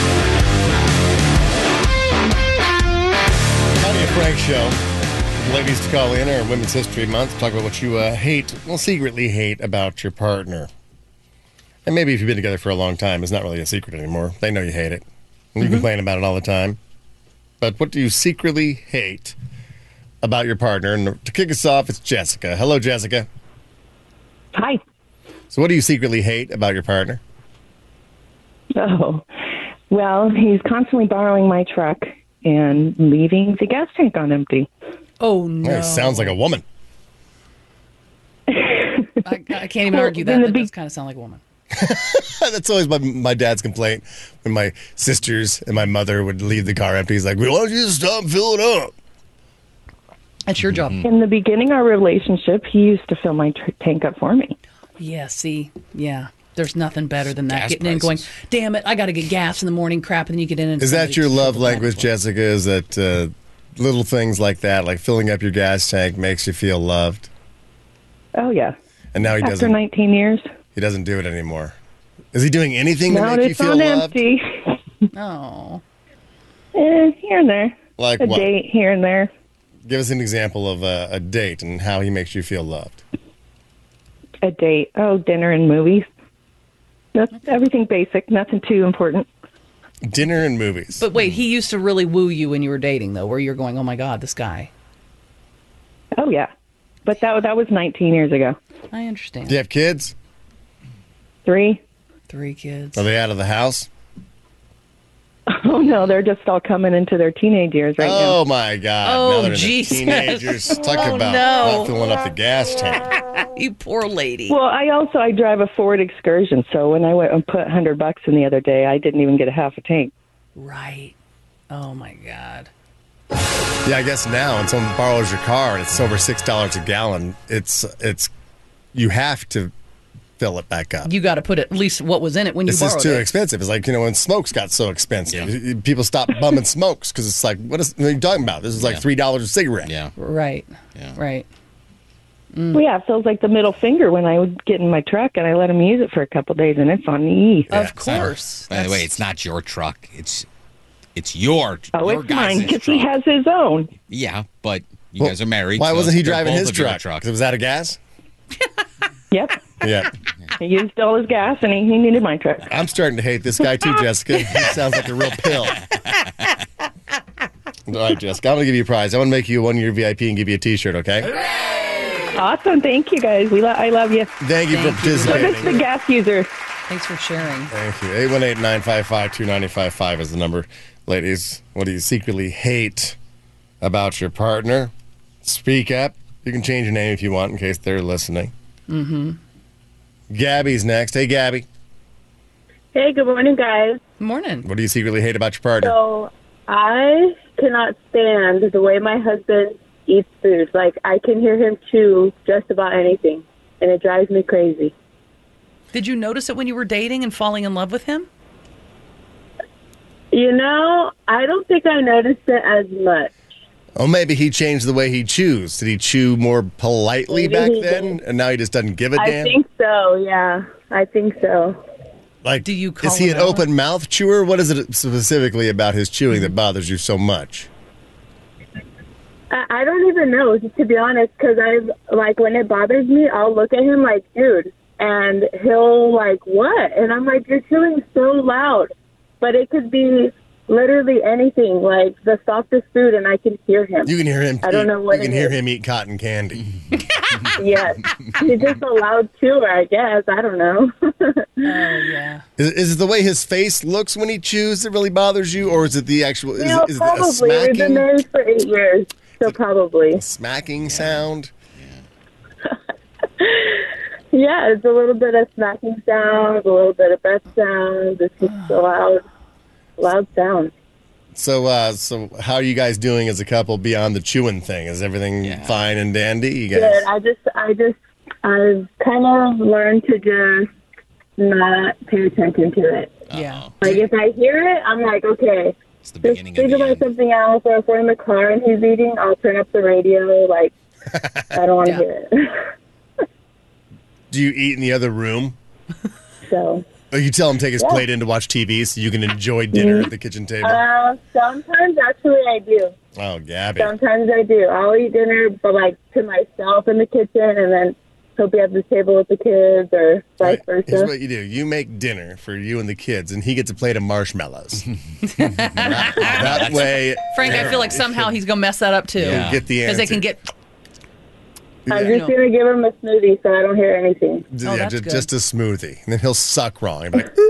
Howdy, and Frank Show. Ladies to call in or Women's History Month. Talk about what you uh, hate, well, secretly hate about your partner. And maybe if you've been together for a long time, it's not really a secret anymore. They know you hate it. And you complain about it all the time. But what do you secretly hate about your partner? And to kick us off, it's Jessica. Hello, Jessica. Hi. So, what do you secretly hate about your partner? Oh, well, he's constantly borrowing my truck and leaving the gas tank on empty. Oh no! Hey, sounds like a woman. I, I can't even Well, argue that. then the That big- does kind of sound like a woman. That's always my, my dad's complaint when my sisters and my mother would leave the car empty. He's like, "Why don't you just stop filling up?" That's your Mm-hmm. job. In the beginning of our relationship, he used to fill my tr- tank up for me. Yeah. See. Yeah. There's nothing better than that. Gas Getting in, and going, prices. damn it! I got to get gas in the morning. Crap, and then you get in. And Is that somebody- your love language, Jessica? Is that uh, little things like that, like filling up your gas tank, makes you feel loved? Oh, yeah. And now he After doesn't. 19 years, He doesn't do it anymore. Is he doing anything to now make you it's feel on loved? empty. Oh. Eh, here and there. Like a what? date here and there. Give us an example of a, a date and how he makes you feel loved. A date. Oh, dinner and movies. That's everything basic, nothing too important. Dinner and movies. But wait, he used to really woo you when you were dating, though, where you're going, oh my god, this guy. Oh, yeah. But that, that was 19 years ago. I understand. do you have kids? Three. Three kids. Are they out of the house? Oh, no, they're just all coming into their teenage years right now. Oh my God! Oh, now they're in their Jesus. Teenagers talk Oh, about no. not filling up the gas tank. You poor lady. Well, I also I drive a Ford Excursion, so when I went and put hundred bucks in the other day, I didn't even get a half a tank. right. Oh my god. Yeah, I guess now when someone borrows your car and it's over six dollars a gallon, it's it's you have to fill it back up. You got to put at least what was in it when you this is borrowed too it. expensive. It's like you know when smokes got so expensive, y- y- people stopped bumming smokes because it's like what, is, what are you talking about? This is like Yeah. three dollars a cigarette. Yeah. right. Yeah. Right. Hmm. Well, yeah, it feels like the middle finger when I would get in my truck and I let them use it for a couple days, and it's on the E. Uh, of course. By the way, it's not your truck. It's it's your oh, your it's guy's mine because he truck. has his own. Yeah, but you Well, guys are married. Why so wasn't he they're driving both his of your truck? 'Cause It was out of gas. Yep, Yeah, he used all his gas, and he, he needed my truck. I'm starting to hate this guy too, Jessica. He sounds like a real pill. All right, Jessica, I'm gonna give you a prize. I'm gonna make you a one-year VIP and give you a T-shirt. Okay? Awesome, thank you guys. We lo- I love you. Thank you for Thank So you. this is the participating. gas user. Thanks for sharing. Thank you. 818-955-2955 is the number, ladies. What do you secretly hate about your partner? Speak up. You can change your name if you want in case they're listening. Mm-hmm. Gabby's next. Hey, Gabby. Hey, good morning, guys. Morning. What do you secretly hate about your partner? So I cannot stand the way my husband eats food. Like I can hear him chew just about anything, and it drives me crazy. Did you notice it when you were dating and falling in love with him? You know, I don't think I noticed it as much. Oh, maybe he changed the way he chews. Did he chew more politely Maybe back he then, and now he just doesn't give a I damn? think so. Yeah, I think so. like, Do you is call he him an out? open mouth chewer? What is it specifically about his chewing Mm-hmm. that bothers you so much? I, I don't even know to be honest, because I've like when it bothers me, I'll look at him like, dude, and he'll like what, and I'm like, you're chewing so loud, but it could be literally anything, like the softest food, and I can hear him. You can hear him. I don't eat- know what you can it hear is. him eat cotton candy. yes, he's just a loud chewer, I guess. I don't know. Oh yeah. Is, is it the way his face looks when he chews that really bothers you, or is it the actual is, you know, is it a probably we've been smacking married for eight years, so probably. smacking sound? Yeah, it's a little bit of smacking sounds, a little bit of breath sounds. It's just a loud, loud sound. So, uh, so how are you guys doing as a couple beyond the chewing thing? Is everything Yeah. fine and dandy? You guys, But I just, I just, I've kind of learned to just not pay attention to it. Yeah. Like if I hear it, I'm like, okay. It's the Just beginning of think the about end. something else, or if we're in the car and he's eating, I'll turn up the radio. Like, I don't want to Yeah. hear it. Do you eat in the other room? so, Or you tell him to take his plate in to watch TV so you can enjoy dinner at the kitchen table? uh, sometimes actually I do. oh, Gabby. Sometimes I do. I'll eat dinner, but like to myself in the kitchen, and then he'll be at the table with the kids, or vice Right. Here's versa. what you do. You make dinner for you and the kids, and he gets a plate of marshmallows. that way, Frank, I feel like somehow he's gonna mess that up too. Yeah. get the Because answer. they can get I'm Yeah. just gonna give him a smoothie, so I don't hear anything. Oh, yeah, that's just, good. just a smoothie. And then he'll suck wrong. He'll be like,